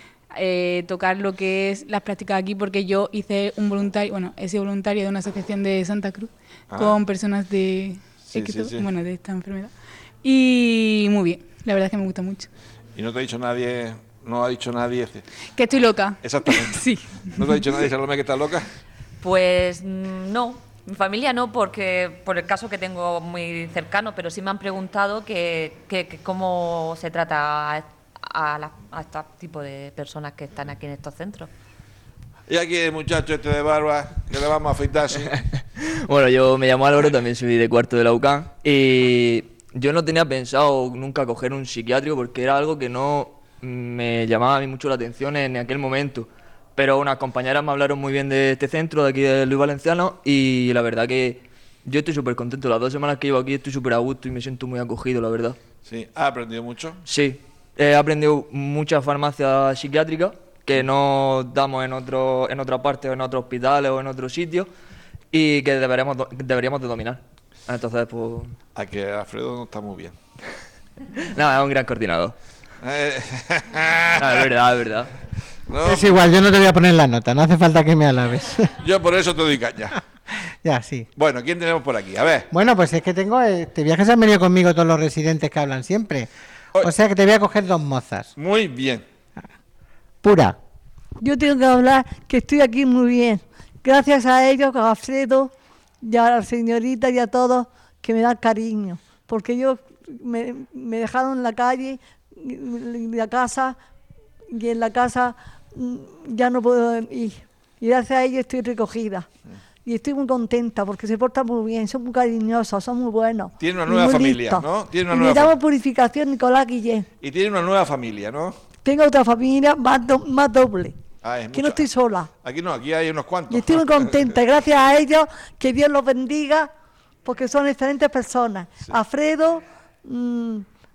eh, tocar lo que es las prácticas aquí porque yo hice un voluntario, bueno, he sido voluntario de una asociación de Santa Cruz Ah. con personas de, Sí, sí, esquizo- sí. bueno, de esta enfermedad y muy bien, la verdad es que me gusta mucho. Y no te ha dicho nadie, no ha dicho nadie. ese- Que estoy loca. Exactamente. Sí. No te ha dicho nadie, Salomé, que estás loca. Pues mm, no, mi familia no, porque por el caso que tengo muy cercano, pero sí me han preguntado que, que- que cómo se trata a, a la- a este tipo de personas que están aquí en estos centros. Y aquí el muchacho este de barba, que le vamos a afeitar, sí. Bueno, yo me llamo Álvaro, también soy de cuarto de la UCAM y yo no tenía pensado nunca coger un psiquiátrico porque era algo que no me llamaba a mí mucho la atención en aquel momento. Pero unas compañeras me hablaron muy bien de este centro, de aquí de Luis Valenciano, y la verdad que yo estoy súper contento. Las dos semanas que llevo aquí estoy súper a gusto y me siento muy acogido, la verdad. Sí, ha aprendido mucho. Sí, he aprendido mucha farmacia psiquiátrica que no damos en, otro, en otra parte o en otros hospitales o en otros sitios y que deberíamos, do- deberíamos de dominar. Entonces, pues, A que Alfredo no está muy bien. nada, es un gran coordinador. Eh, Nada, es verdad, es verdad. no, Es igual, yo no te voy a poner la nota, no hace falta que me alabes. yo por eso te doy caña. ya, sí. Bueno, ¿quién tenemos por aquí? A ver. Bueno, pues es que tengo este viaje, se han venido conmigo todos los residentes que hablan siempre. Oye. O sea que te voy a coger dos mozas. Muy bien. Pura. Yo tengo que hablar que estoy aquí muy bien. Gracias a ellos, a Alfredo y a la señorita y a todos que me dan cariño. Porque yo me, me dejaron en la calle, en la casa, y en la casa mm, ya no puedo ir. Y gracias a ellos estoy recogida. Y estoy muy contenta porque se portan muy bien, son muy cariñosos, son muy buenos. Tiene una y nueva muy familia, listos. ¿no? Tiene una Y nueva Me llamo fam- Purificación Nicolás Guillén. Y tiene una nueva familia, ¿no? Tengo otra familia más, do- más doble. Ah, es que mucho- no estoy sola. Aquí no, aquí hay unos cuantos. Y estoy muy contenta, y gracias a ellos, que Dios los bendiga, porque son excelentes personas. Alfredo mm,